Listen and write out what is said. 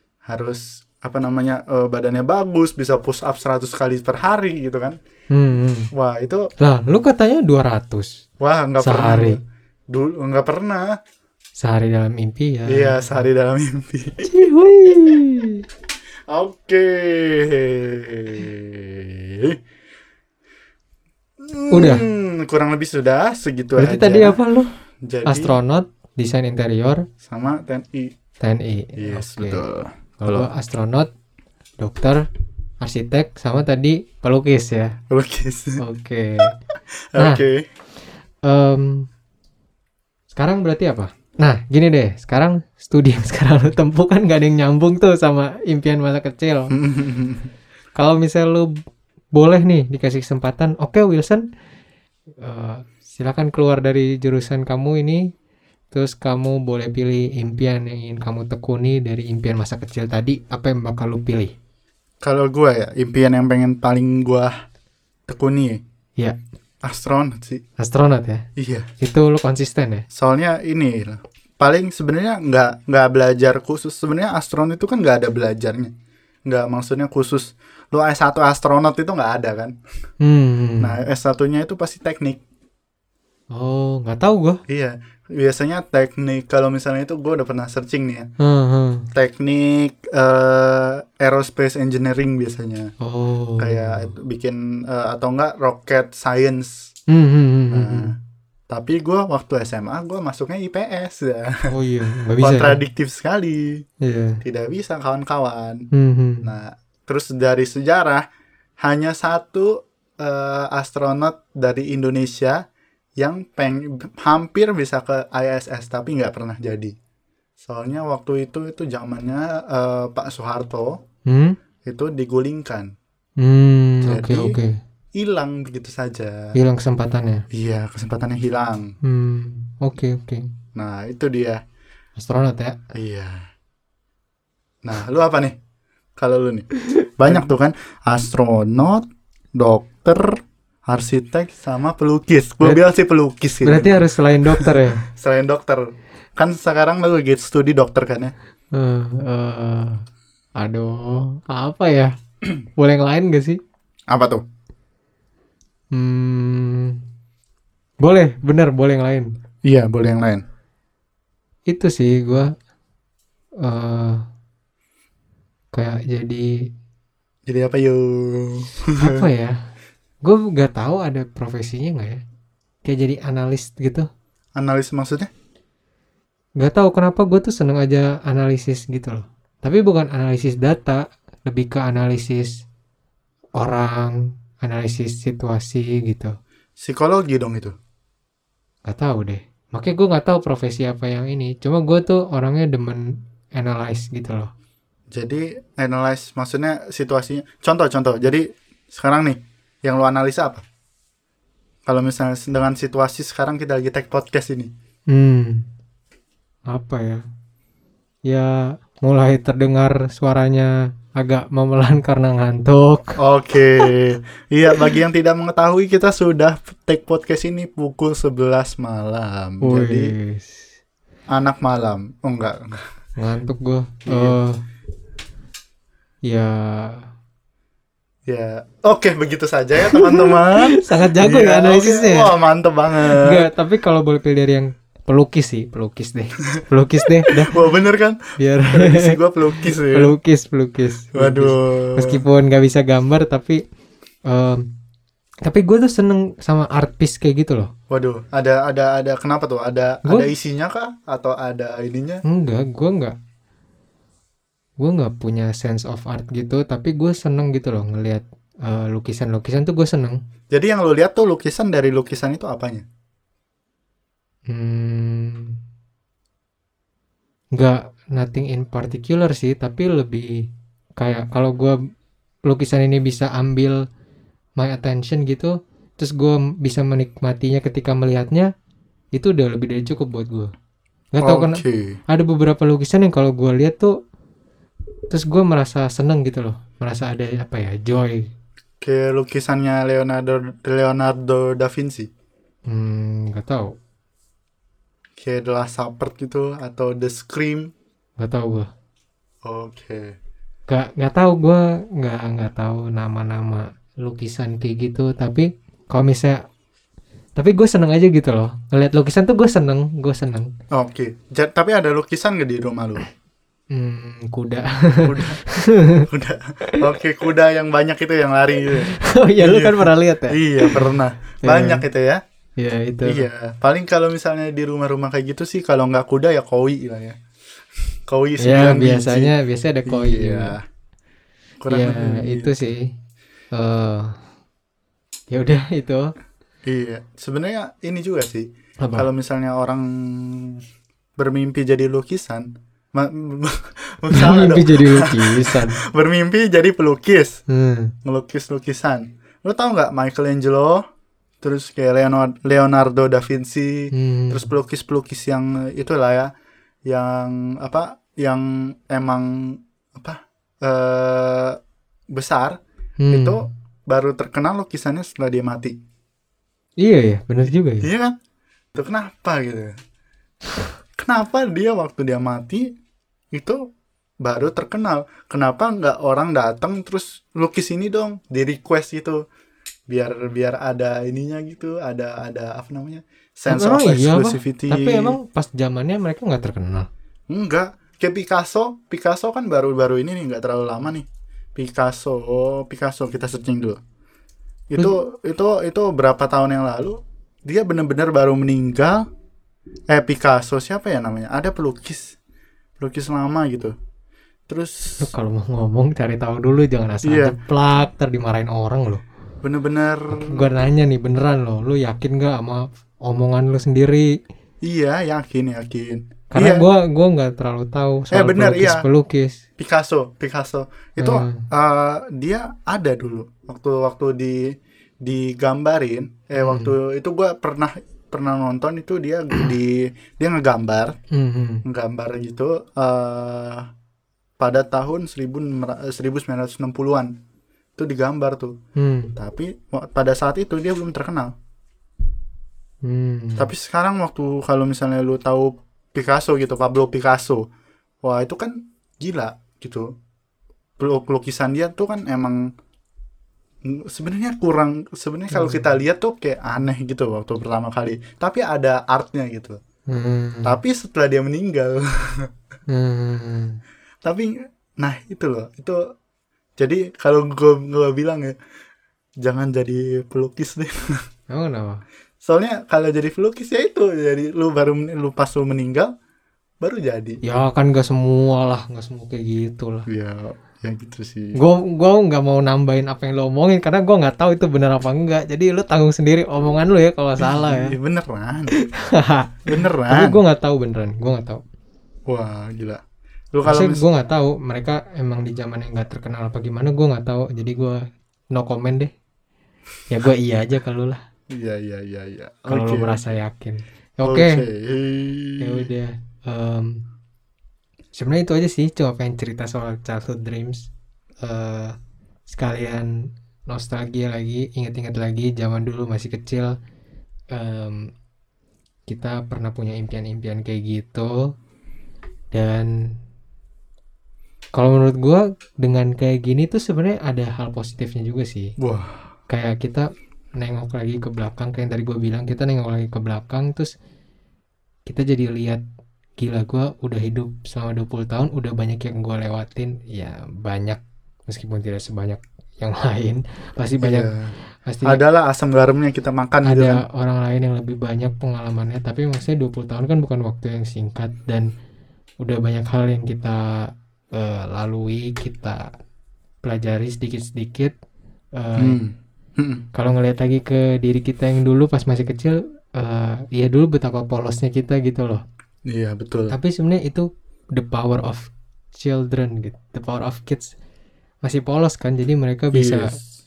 harus apa namanya eh, badannya bagus bisa push up 100 kali per hari gitu kan Hmm, hmm. wah itu Lah, lu katanya 200 wah nggak pernah Sehari. dulu nggak pernah sehari dalam mimpi ya. iya sehari dalam mimpi Cihui. oke Udah? Hmm, kurang lebih sudah segitu Berarti aja tadi apa lu? jadi Astronot, desain interior, sama TNI TNI. yes Oke. betul Kalau astronot, dokter, arsitek sama tadi pelukis ya. lukis oke Oke. Nah. Em, sekarang berarti apa? Nah, gini deh. Sekarang studi yang sekarang lu tempuh kan gak ada yang nyambung tuh sama impian masa kecil. kalau misalnya lu boleh nih dikasih kesempatan, oke Wilson, eh, silakan keluar dari jurusan kamu ini, terus kamu boleh pilih impian yang ingin kamu tekuni dari impian masa kecil tadi, apa yang bakal lu pilih? Kalau gua ya, impian yang pengen paling gua tekuni Ya, astronot sih. astronot ya. Iya. Itu lu konsisten ya? Soalnya ini lah, paling sebenarnya nggak nggak belajar khusus. Sebenarnya astronot itu kan nggak ada belajarnya. nggak maksudnya khusus lu S1 astronot itu nggak ada kan Hmm. nah S1-nya itu pasti teknik Oh, nggak tahu gua. Iya, biasanya teknik kalau misalnya itu gue udah pernah searching nih ya. Heeh. Teknik eh, aerospace engineering biasanya. Oh. Kayak itu bikin eh, atau enggak rocket science. Hmm, hmm, hmm, Nah, hmm, hmm. tapi gue waktu SMA gue masuknya IPS ya. Oh iya, nggak bisa. ya? Kontradiktif sekali. Iya. Tidak bisa kawan-kawan. Hmm, hmm. Nah, terus dari sejarah hanya satu eh, astronot dari Indonesia yang peng hampir bisa ke ISS tapi nggak pernah jadi. Soalnya waktu itu itu zamannya eh, Pak Soeharto Hmm? itu digulingkan, Hmm, oke Jadi- oke. hilang begitu saja. Hilang kesempatannya. Iya, kesempatannya hilang. Hmm, oke oke. Nah, itu dia. Astronot ya. Iya. Nah, lu apa nih? Kalau lu nih. Banyak tuh kan astronot, dokter, arsitek sama pelukis. Gue Berarti- bilang sih pelukis gitu. Berarti harus selain dokter ya. Selain dokter. Kan sekarang lu lagi studi dokter kan ya? Eh, eh, aduh, apa ya? Boleh yang lain gak sih? Apa tuh? Hmm, boleh, bener boleh yang lain. Iya, boleh yang lain. Itu sih gua eh kayak jadi Jadi apa yuk? apa ya? Gue nggak tahu ada profesinya nggak ya? Kayak jadi analis gitu. Analis maksudnya? nggak tahu kenapa gue tuh seneng aja analisis gitu loh tapi bukan analisis data lebih ke analisis orang analisis situasi gitu Psikologi dong itu. nggak tahu deh makanya gue nggak tahu profesi apa yang ini cuma gue tuh orangnya demen analyze gitu loh Jadi analis maksudnya situasinya. Contoh-contoh. Jadi sekarang nih yang lu analisa apa? Kalau misalnya dengan situasi sekarang kita lagi take podcast ini. hmm apa ya ya mulai terdengar suaranya agak memelan karena ngantuk Oke. Iya, bagi yang tidak mengetahui kita sudah take podcast ini pukul 11 malam. Wih, Jadi anak malam. Oh enggak, enggak. ngantuk gue Iya. ya Ya. Oke, begitu saja ya teman-teman. sangat jago ya Iya, analisisnya oke. Wah, mantep banget. Enggak, tapi kalau boleh pilih dari yang pelukis sih, pelukis deh. Pelukis deh, udah Wah, bener kan? biar Prediksi gua pelukis ya. pelukis, pelukis. pelukis. Waduh. Meskipun nggak bisa gambar tapi em, tapi gue tuh seneng sama art piece kayak gitu loh. Waduh, ada ada ada kenapa tuh? Ada Gua- ada isinya kah atau ada ininya? Enggak, gue nggak gue nggak punya sense of art gitu, tapi gue seneng gitu loh ngelihat eh, lukisan-lukisan tuh gue seneng. Jadi yang lu lihat tuh lukisan dari lukisan itu apanya? Hmm, nggak nothing in particular sih, tapi lebih kayak kalau gua lukisan ini bisa ambil my attention gitu, terus gua m- bisa menikmatinya ketika melihatnya, itu udah lebih dari cukup buat gua Nggak tahu kenapa Oke. ada beberapa lukisan yang kalau gua lihat tuh, terus gua merasa seneng gitu loh, merasa ada apa ya joy. Kayak lukisannya Leonardo Leonardo da Vinci. Hmm, nggak tahu, kayak The Last Supper gitu atau The Scream. nggak tahu gua Oke. gak nggak tahu gue nggak nggak tahu nama-nama lukisan kayak gitu tapi kalau misalnya tapi gue seneng aja gitu loh ngeliat lukisan tuh gue seneng gue seneng Oke. Ja- tapi ada lukisan gak di rumah lu? hmm, kuda Kuda. kuda. Oke, kuda yang banyak itu yang lari gitu. ya? oh iya lu kan pernah lihat ya iya, pernah. Banyak itu ya. iya itu Iya. Paling kalau misalnya di rumah-rumah kayak gitu sih kalau nggak kuda ya koi lah ya. Koi ya sembilan biji. biasanya biasanya ada koi Iya. Kurang Iya, lebih. gitu. itu sih eh ya udah itu Iya. Sebenarnya ini juga sih. apa Kalau misalnya orang bermimpi jadi lukisan, ma- Gua salah dong. mimpi jadi lukisan bermimpi jadi pelukis hmm. ngelukis lukisan lo tau nggak Michelangelo terus kayak Leonardo, Leonardo da Vinci Hmm. terus pelukis pelukis yang eh, itulah ya yang apa yang emang apa eh besar Hmm. itu baru terkenal lukisannya setelah dia mati iya ya bener juga ya iya kan itu kenapa gitu kenapa dia waktu dia mati itu baru terkenal. Kenapa nggak orang datang terus lukis ini dong di request gitu biar biar ada ininya gitu, ada ada apa namanya sense Emang of iya, Bang. exclusivity. Tapi emang pas zamannya mereka nggak terkenal. Enggak. Kayak Picasso, Picasso kan baru-baru ini nih, nggak terlalu lama nih. Picasso, oh, Picasso kita searching dulu. Itu itu itu berapa tahun yang lalu dia benar-benar baru meninggal. Eh Picasso siapa ya namanya? Ada pelukis, pelukis lama gitu. Terus Lu kalau mau ngomong cari tahu dulu jangan asal Iya. jeplak ntar dimarahin orang loh. bener-bener Gua nanya nih beneran loh, lu yakin nggak sama omongan lu sendiri? iya yakin yakin. Karena Iya. gua gua nggak terlalu tahu soal bener, pelukis iya. pelukis. Picasso, Picasso itu Hmm. eh, dia ada dulu waktu waktu di digambarin eh waktu itu gua pernah pernah nonton itu dia di dia ngegambar Mhm. ngegambar gitu eh pada tahun 1900 1960-an itu digambar tuh Hmm. tapi wa- pada saat itu dia belum terkenal Hmm. tapi sekarang waktu kalau misalnya lu tahu Picasso gitu, Pablo Picasso. Wah, itu kan gila gitu. Pelu- Pelukisan dia tuh kan emang mm, sebenarnya kurang sebenarnya kalau kita lihat tuh kayak aneh gitu waktu pertama kali. Tapi ada artnya gitu. Hmm. Tapi setelah dia meninggal, Hmm. tapi nah itu loh, itu jadi kalau gua gua bilang ya jangan jadi pelukis deh. Emang kenapa? Soalnya kalau jadi pelukis ya itu jadi lu baru men- lu pas lu meninggal baru jadi. Ya kan gak semua lah, gak semua kayak gitu lah. Ya, ya gitu sih. Gue gua nggak mau nambahin apa yang lo omongin karena gua nggak tahu itu benar apa enggak. Jadi lu tanggung sendiri omongan lu ya kalau salah ya. Iya, beneran. Tapi Beneran. gue nggak tahu beneran, gue nggak tahu. Wah, gila. Lu kalau Maksudnya mis- gue nggak tahu mereka emang di zaman yang nggak terkenal apa gimana gue nggak tahu. Jadi gue no comment deh. Ya gue iya aja kalau lah, Iya, iya, iya, iya. kalau lu Oke. merasa yakin. Oke, Oke. ya Hmm. udah. Em, Sebenarnya itu aja sih, cuma pengen cerita soal childhood dreams. Eh, sekalian nostalgia lagi, ingat-ingat lagi zaman dulu masih kecil. em, kita pernah punya impian-impian kayak gitu dan kalau menurut gua dengan kayak gini tuh sebenarnya ada hal positifnya juga sih Wah, kayak kita nengok lagi ke belakang kayak yang tadi gue bilang kita nengok lagi ke belakang terus kita jadi lihat gila gue udah hidup selama 20 tahun udah banyak yang gue lewatin ya banyak meskipun tidak sebanyak yang lain pasti banyak iya. pasti Adalah asam garamnya kita makan gitu kan. ada orang lain yang lebih banyak pengalamannya tapi maksudnya 20 tahun kan bukan waktu yang singkat dan udah banyak hal yang kita eh, lalui kita pelajari sedikit-sedikit eh, Hmm. Hmm. kalau ngelihat lagi ke diri kita yang dulu pas masih kecil eh ya dulu betapa polosnya kita gitu loh Iya, betul. tapi sebenarnya itu the power of children gitu the power of kids masih polos kan jadi mereka bisa Yes.